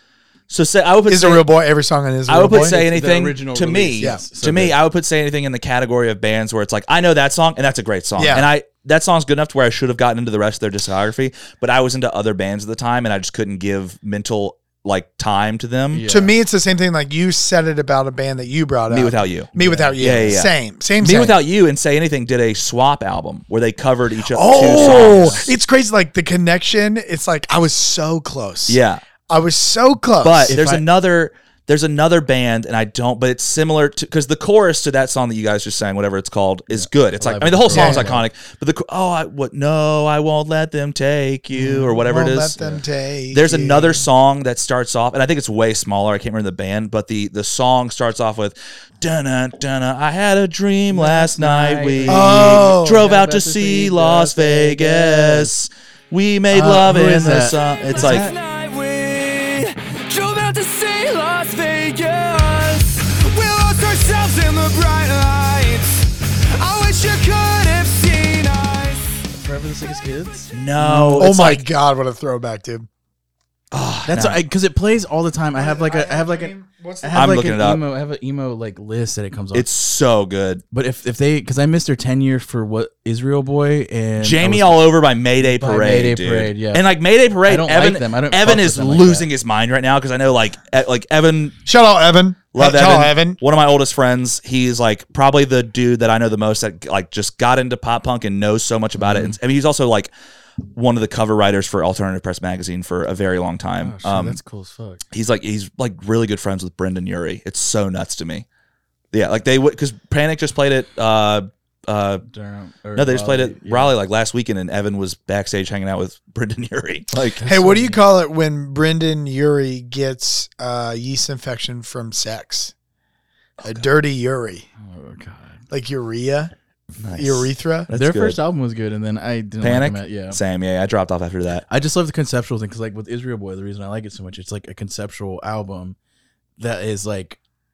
so. Say I would put Is say, a real boy. Every song on is a I real would boy. put say It's the anything original to me. release, yes. To So me, good. I would put say anything in the category of bands where it's like I know that song and that's a great song, Yeah. and I that song's good enough to where I should have gotten into the rest of their discography, but I was into other bands at the time and I just couldn't give mental like time to them. Yeah. To me, it's the same thing. Like you said it about a band that you brought Me up. without you. Me without you. Yeah, yeah, yeah. Same. Same. Me same. without you and say anything did a swap album where they covered each other. Oh, songs. it's crazy. Like the connection. It's like I was so close. yeah. I was so close. But If there's I- another there's another band and I don't but it's similar to because the chorus to that song that you guys just sang whatever it's called is good. It's like I mean the whole song's Yeah. iconic, but the cho- oh I what no I won't let them take you or whatever Mm, Won't it Let is. them take. There's you. another song that starts off, and I think it's way smaller. I can't remember the band, but the the song starts off with "Dunna dunna." I had a dream last night. We Oh. drove out to see Las Vegas. We made Uh, love who in is the that? sun. Last It's like night we drove out to see Las Vegas. We lost ourselves in the bright lights. I wish you could have seen us. Forever the Sickest Kids. no. Oh it's my like- god! What a throwback, dude. Ah, That's no. because it plays all the time. I have like a I have like a What's I that? have I'm like looking an it up. emo. I have an emo like list that it comes on. it's so good. but if if they because I missed their ten year for what Israel Boy and I Jamie was- all over by Mayday By Parade, Mayday dude. Parade, yeah. And like Mayday Parade, I don't Evan, like them. I don't fuck Evan with is them like that. losing his mind right now because I know like e- like Evan Shout out Evan. Love Shout Evan. out Evan. One of my oldest friends. He's like probably the dude that I know the most that like just got into pop punk and knows so much Mm-hmm. about it. And I mean, he's also like one of the cover writers for Alternative Press magazine for a very long time. Oh, shit, um, that's cool as fuck. he's like he's like really good friends with Brendan Urie. It's so nuts to me. Yeah, like they would because Panic just played it. Uh, uh, Durham, or no, they just played Raleigh, it yeah. Raleigh like last weekend, and Evan was backstage hanging out with Brendan Urie. Like, Hey, what do you call it when Brendan Urie gets uh, yeast infection from sex? A dirty Urie, Oh god. like urea, nice. urethra. That's Their good. first album was good, and then I didn't Panic. Like them at, yeah. Same. Yeah, I dropped off after that. I just love the conceptual thing because, like, with Israel Boy, the reason I like it so much, it's like a conceptual album that is like